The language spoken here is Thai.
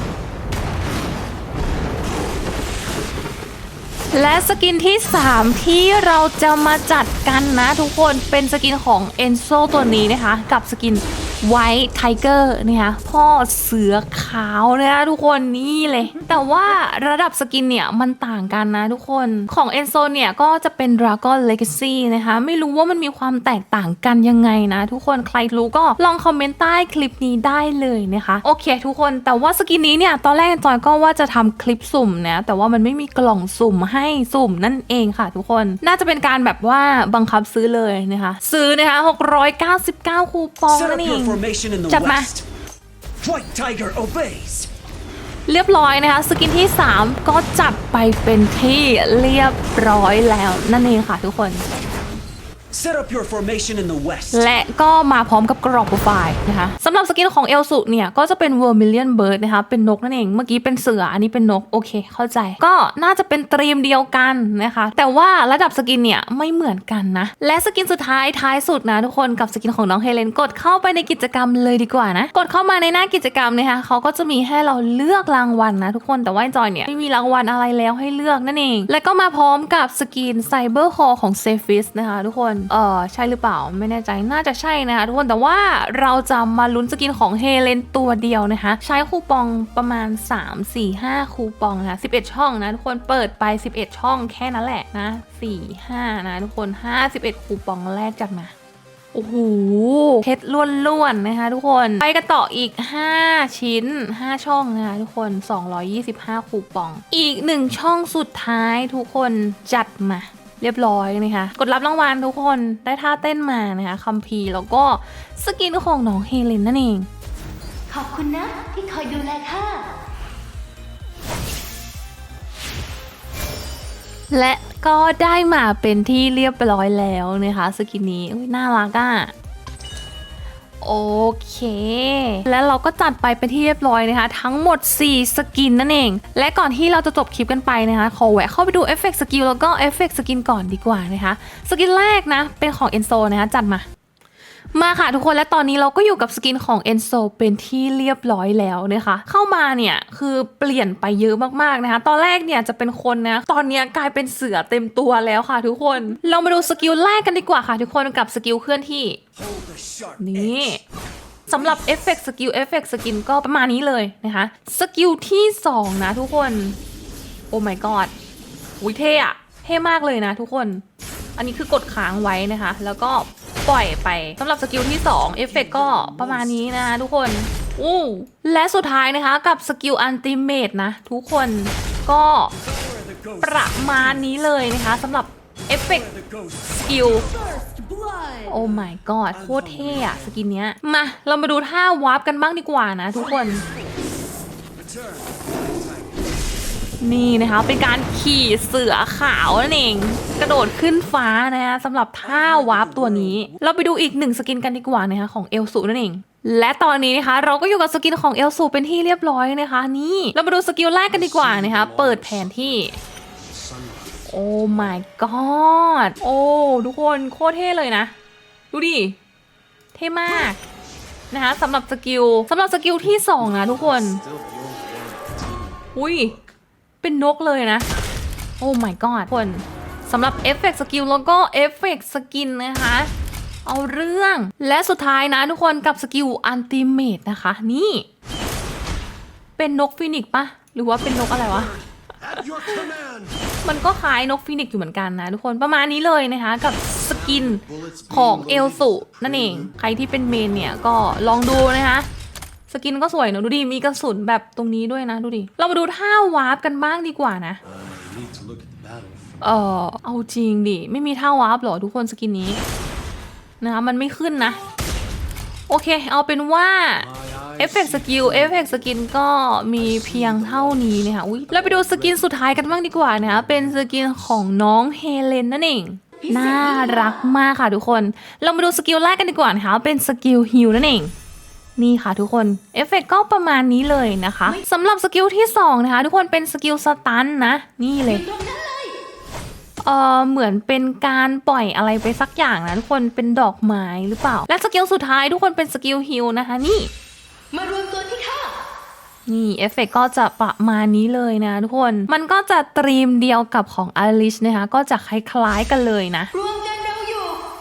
และสกินที่ 3 ที่เราจะมาจัดกันนะทุกคนเป็นสกินของ e n โซตัวนี้นะคะ กับสกิน White Tiger นะคะพ่อเสือขาวนะคะทุกคนนี่เลย แต่ว่าระดับสกินเนี่ย มันต่างกันนะทุกคนของ Enzo เนี่ยก็จะเป็น Dragon Legacy นะคะ ไม่รู้ว่ามันมีความแตกต่างกันยังไงนะ ทุกคนใครรู้ก็ลองคอมเมนต์ใต้คลิปนี้ได้เลยนะคะ โอเค ทุกคนแต่ว่าสกินนี้เนี่ย ตอนแรกจอยก็ว่าจะทำคลิปสุ่มนะแต่ว่ามันไม่มีกล่องสุ่มให้สุ่มนั่นเองค่ะ ทุกคนน่าจะเป็นการแบบว่าบังคับซื้อเลยนะคะ ซื้อนะคะ699 คูปองนั่นเอง formation in the Chặt mà. west. White tiger obeys. เรียบร้อยนะคะสกินที่ 3 ก็จับไปเป็นที่เรียบร้อยแล้วนั่นเองค่ะทุกคน Set up your formation in the west. และก็มาพร้อมกับกรอบโปรไฟล์นะคะสำหรับสกินของเอลสุเนี่ย ก็จะเป็น Vermilion Bird นะคะ เป็นนกนั่นเอง เมื่อกี้เป็นเสือ อันนี้เป็นนก โอเค เข้าใจ ก็น่าจะเป็นตรีมเดียวกันนะคะ แต่ว่าระดับสกินเนี่ย ไม่เหมือนกันนะ และสกินสุดท้ายท้ายสุดนะทุกคนกับสกินของน้องเฮเลนกดเข้าไปในกิจกรรมเลยดีกว่านะ กดเข้ามาในหน้ากิจกรรมนะคะเขาก็จะมีให้เราเลือกรางวัลนะทุกคน แต่ว่าจอยเนี่ยไม่มีรางวัลอะไรแล้วให้เลือกนั่นเอง และก็มาพร้อมกับสกินไซเบอร์คอของเซฟิสนะคะทุกคนเออใช่หรือเปล่าไม่แน่ใจน่าจะใช่นะคะทุกคนแต่ว่าเราจะมาลุ้นสกินของเฮเลนตัวเดียวนะคะ ใช้คูปองประมาณ 3 4 5 คูปองนะคะ11 ช่องนะทุกคนเปิดไป 11 ช่องแค่นั้นแหละนะ4 5นะทุกคน 51 คูปองแรกจัดมาโอ้โหเพชรล้วนๆนะคะทุกคน ไปกันต่ออีก 5 ชิ้น 5 ช่องนะคะทุกคน 225 คูปอง อีก 1 ช่องสุดท้ายทุกคนจัดมา เรียบร้อยนะคะ กดรับรางวัลทุกคนได้ท่าเต้นมานะคะคัมภีร์แล้วก็สกินของน้องเฮเลนนั่นเอง ขอบคุณนะ ที่คอยดูแลข้าและก็ได้มาเป็นที่เรียบร้อยแล้วนะคะ สกินนี้อุ๊ยน่ารักอะ่ะ โอเค แล้วเราก็จัดไปเป็นที่เรียบร้อยนะคะ ทั้งหมด 4 สกินนั่นเอง และก่อนที่เราจะจบคลิปกันไปนะคะ ขอแวะเข้าไปดูเอฟเฟกต์สกิลแล้วก็เอฟเฟกต์สกินก่อนดีกว่านะคะ สกินแรกนะ เป็นของ Enzo นะคะ จัดมา มาค่ะทุกคนและตอนนี้เราก็อยู่กับสกินของ Enzo เป็นที่เรียบร้อยแล้วนะคะ เข้ามาเนี่ยคือเปลี่ยนไปเยอะมากๆนะคะ ตอนแรกเนี่ยจะเป็นคนนะ ตอนนี้กลายเป็นเสือเต็มตัวแล้วค่ะทุกคน เรามาดูสกิลแรกกันดีกว่าค่ะทุกคนกับสกิลเคลื่อนที่ นี่สำหรับเอฟเฟกต์สกิลเอฟเฟกต์สกินก็ประมาณนี้เลยนะคะ สกิลที่ 2 นะทุกคน โอ้ my god อุ้ยเท่อะเท่มากเลยนะทุกคน อันนี้คือกดค้างไว้นะคะ แล้วก็ ปล่อยไปสำหรับสกิลที่2เอฟเฟกก็ประมาณนี้นะคะทุกคนอู้และสุดท้ายนะคะกับสกิลอันติเมตนะ ทุกคนก็ประมาณนี้เลยนะคะสำหรับเอฟเฟกสกิลโอ้ my god โคตรเท่อะสกินเนี้ย มา เรามาดูท่าวาร์ปกันบ้างดีกว่านะทุกคน นี่นะคะเป็นการขี่เสือขาวนั่นเอง กระโดดขึ้นฟ้านะคะสำหรับท่าวาร์ปตัวนี้ เราไปดูอีกหนึ่งสกินกันดีกว่านะคะของเอลสูนั่นเองและตอนนี้นะคะเราก็อยู่กับสกินของเอลสูเป็นที่เรียบร้อยนะคะ นี่เรามาดูสกิลแรกกันดีกว่านะคะเปิดแผนที่โอ้ my god โอ้ทุกคนโคตรเท่เลยนะ ดูดิเท่มากนะคะสำหรับสกิลสำหรับสกิลที่ 2 นะทุกคน อุ้ย เป็นนกเลยนะ โอ้ my god ทุกคนสำหรับเอฟเฟกต์สกิลแล้วก็เอฟเฟกต์สกินนะคะ เอาเรื่องและสุดท้ายนะทุกคนกับสกิลอันติเมตนะคะ นี่ เป็นนกฟินิกปะหรือว่าเป็นนกอะไรวะมันก็คล้ายนกฟินิกอยู่เหมือนกันนะทุกคนประมาณนี้เลยนะคะ กับสกินของเอลสุนั่นเอง ใครที่เป็นเมนเนี่ยก็ลองดูนะคะ สกินก็สวยเนอะดูดิ มีกระสุนแบบตรงนี้ด้วยนะดูดิ เรามาดูท่าวาร์ปกันบ้างดีกว่านะ I need to look at the battle. เออเอาจริงดิ ไม่มีท่าวาร์ปหรอทุกคนสกินนี้นะคะมันไม่ขึ้นนะ โอเค เอาเป็นว่าเอฟเฟกต์สกิลเอฟเฟกต์สกินก็มีเพียงเท่านี้นะคะอุ้ยเราไปดูสกินสุดท้ายกันบ้างดีกว่านะคะเป็นสกินของน้องเฮเลนนั่นเองน่ารักมากค่ะทุกคน เรามาดูสกิลแรกกันดีกว่านะคะเป็นสกิลฮิลนั่นเอง นี่ค่ะทุกคนเอฟเฟกต์ก็ประมาณนี้เลยนะคะสำหรับสกิลที่2นะคะทุกคนเป็นสกิลสตันนะ นี่เลยเออเหมือนเป็นการปล่อยอะไรไปสักอย่างนะทุกคนเป็นดอกไม้หรือเปล่า และสกิลสุดท้ายทุกคนเป็นสกิลฮิลนะคะนี่ มารวมตัวที่ข้านี่เอฟเฟกต์ก็จะประมาณนี้เลยนะทุกคน มันก็จะตรีมเดียวกับของอลิชนะคะก็จะคล้ายๆกันเลยนะรวมกันเราอยู่